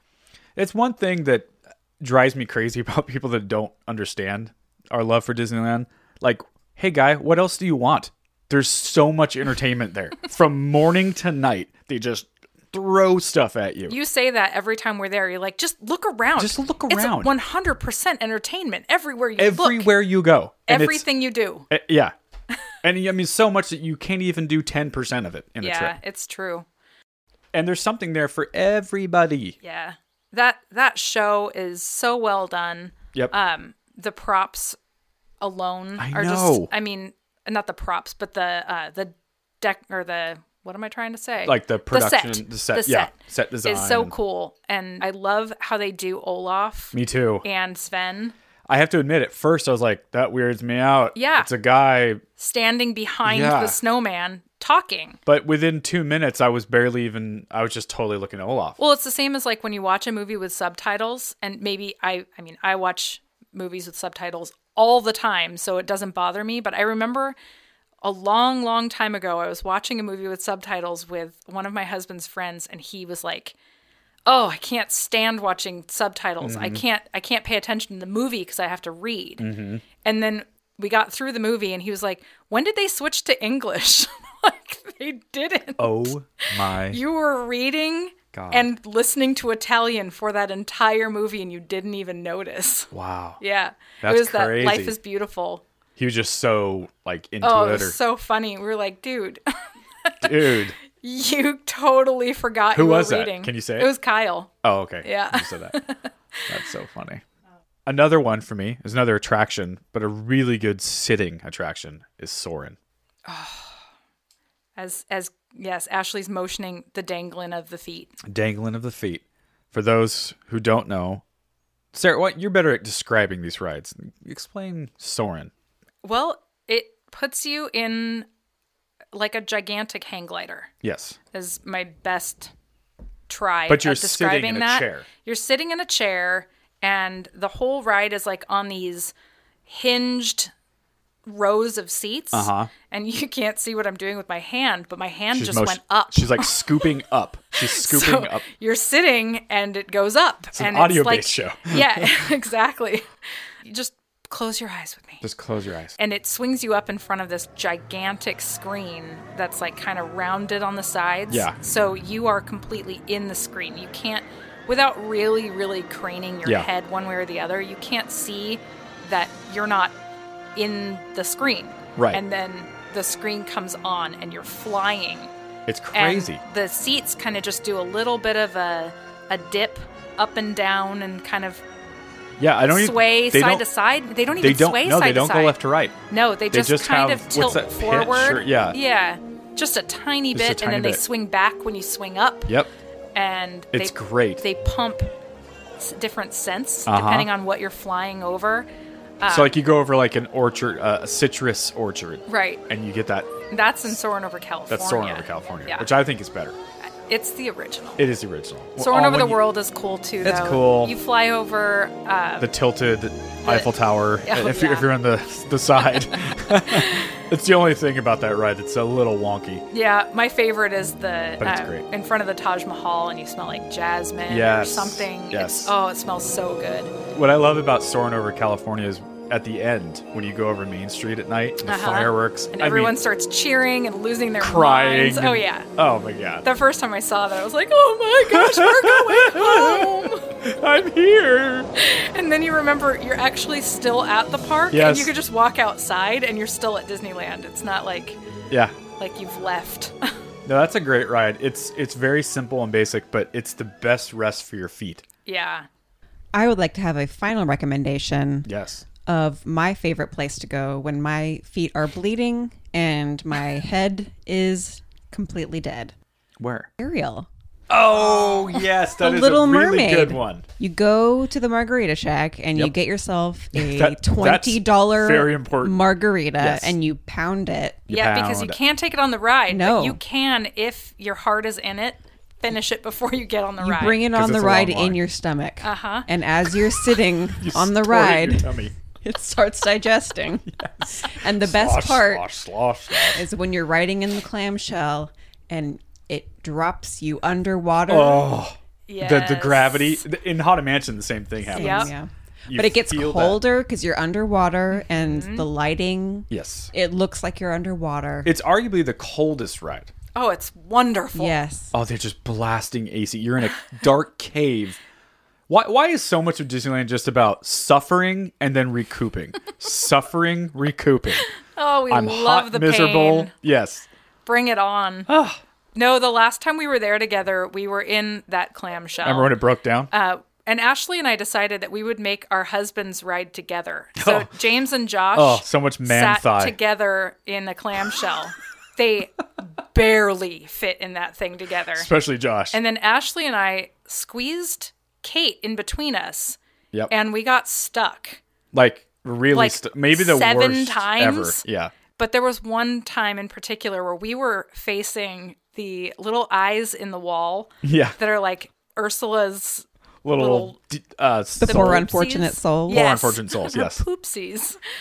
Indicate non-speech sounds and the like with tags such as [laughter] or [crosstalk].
it's one thing that drives me crazy [laughs] about people that don't understand our love for Disneyland. Like, hey guy, what else do you want? There's so much [laughs] entertainment there. From morning to night, they just throw stuff at you. You say that every time we're there. You're like, just look around. Just look around. It's 100% entertainment everywhere you look. Everywhere you go. And it's- Everything you do. Uh, yeah. [laughs] And I mean, so much that you can't even do 10% of it in a Yeah, trip. it's true. And there's something there for everybody. Yeah. That that show is so well done. Yep. Um the props alone I are know. just I mean, not the props, but the uh the deck or the what am I trying to say? Like the production, the set, the set- yeah, set design is so and- cool, and I love how they do Olaf Me too. and Sven. I have to admit, at first I was like, that weirds me out. Yeah. It's a guy. standing behind Yeah. the snowman talking. But within two minutes, I was barely even, I was just totally looking at Olaf. Well, it's the same as like when you watch a movie with subtitles, and maybe I, I mean, I watch movies with subtitles all the time, so it doesn't bother me. But I remember a long, long time ago, I was watching a movie with subtitles with one of my husband's friends, and he was like, "Oh, I can't stand watching subtitles. I can't, I can't pay attention to the movie because I have to read." And then we got through the movie, and he was like, "When did they switch to English?" [laughs] like they didn't. oh my. [laughs] You were reading God. and listening to Italian for that entire movie and you didn't even notice. [laughs] wow. Yeah. That's it was crazy. that Life is Beautiful. He was just so like into Oh, it it. Or, was so funny. We were like, dude, [laughs] [laughs] dude. you totally forgot Who you were was that? reading. Can you say it? It was Kyle. Oh, okay. Yeah. You said that. [laughs] That's so funny. Another one for me is another attraction, but a really good sitting attraction is Soren. As as yes, Ashley's motioning the dangling of the feet. Dangling of the feet. For those who don't know, Sarah, what you're better at describing these rides. Explain Soren. Well, it puts you in like a gigantic hang glider. Yes. is my best try. But you're at describing sitting in a that. chair. You're sitting in a chair, and the whole ride is like on these hinged rows of seats. Uh-huh. And [laughs] you can't see what I'm doing with my hand, but my hand She's just most- went up. She's [laughs] like scooping up. She's scooping So up. [laughs] You're sitting and it goes up. an and it's audio-based like, show. [laughs] yeah, [laughs] exactly. You just close your eyes with me Just close your eyes. and it swings you up in front of this gigantic screen that's like kind of rounded on the sides. Yeah. So you are completely in the screen. You can't, without really, really craning your Yeah. head one way or the other, you can't see that you're not in the screen. Right. And then the screen comes on and you're flying. It's crazy. And the seats kind of just do a little bit of a, a dip up and down and kind of yeah, I don't even sway they side don't- to side. They don't even They don't sway no, side they don't to go side. left to right. No, they They just, just kind have- of what's tilt that pitch forward. or- yeah. Yeah. Just a tiny Just a bit tiny and then bit. they swing back when you swing up. Yep. And It's they, great. They pump s- different scents Uh-huh. depending on what you're flying over. Ah. so like you go over like an orchard, uh, a citrus orchard, Right. and you get that That's in Soarin' over California. that's Soren over California, Yeah. which I think is better. it's the original. It is the original. Soarin' Oh, over the when you- world is cool too. That's though. cool. You fly over. Uh, the tilted Eiffel Tower. Oh, if, [laughs] you, yeah. if you're on the [laughs] the side, [laughs] it's the only thing about that ride that's a little wonky. yeah, my favorite is the But it's uh, great. in front of the Taj Mahal, and you smell like jasmine Yes. or something. Yes. It's, oh, it smells so good. What I love about soaring over California is at the end when you go over Main Street at night, and the Uh-huh. fireworks, and I mean, everyone starts cheering and losing their crying. minds. Oh and- yeah. Oh my god. [laughs] The first time I saw that, I was like, "Oh my gosh, we're [laughs] going home!" I'm here. And then you remember you're actually still at the park, Yes. and you could just walk outside, and you're still at Disneyland. It's not like Yeah. like you've left. [laughs] No, that's a great ride. It's it's very simple and basic, but it's the best rest for your feet. yeah. I would like to have a final recommendation Yes. of my favorite place to go when my feet are bleeding and [laughs] my head is completely dead. Where? Ariel. Oh yes, that The is Little a really Mermaid. good one. You go to the margarita shack and you Yep. get yourself a [laughs] That- twenty dollar that's very important. margarita Yes. and you pound it. You yeah, because you pound. can't take it on the ride. No. but you can if your heart is in it. Finish it before you get on the You ride. bring it 'Cause on the it's a ride long line. in your stomach. Uh-huh. And as [laughs] you're sitting on the Pour it in your ride, tummy. it starts [laughs] digesting. And the best Slosh, part slosh, slosh, slosh. is when you're riding in the clamshell and it drops you underwater. Oh, Yes. the the gravity the- in Haunted Mansion. The same thing happens. Yep. Yeah. You But it gets feel that. colder because you're underwater and the lighting, Yes, it looks like you're underwater. it's arguably the coldest ride. Oh, it's wonderful. yes. Oh, they're just blasting AC. [laughs] You're in a dark cave. Why, why is so much of Disneyland just about suffering and then [laughs] recouping? suffering, recouping. Oh, we I'm love hot, the miserable. pain. Yes. Bring it on. Ah. No, the last time we were there together, we were in that clamshell. I remember when it broke down. uh, and Ashley and I decided that we would make our husbands ride [laughs] together. So Oh. James and Josh Oh, so much man sat thigh. together in a clamshell. [laughs] they barely fit in that thing together. Especially Josh. And then Ashley and I squeezed Kate in between us yep. and we got stuck. Like really, Like, st- maybe the seven worst times? ever. Yeah. [laughs] But there was one time in particular where we were facing the little eyes in the wall Yeah. that are like Ursula's Little, little- d- uh, s- the Poor poopsies. unfortunate souls. Poor unfortunate [laughs] souls, Her yes. poopsies.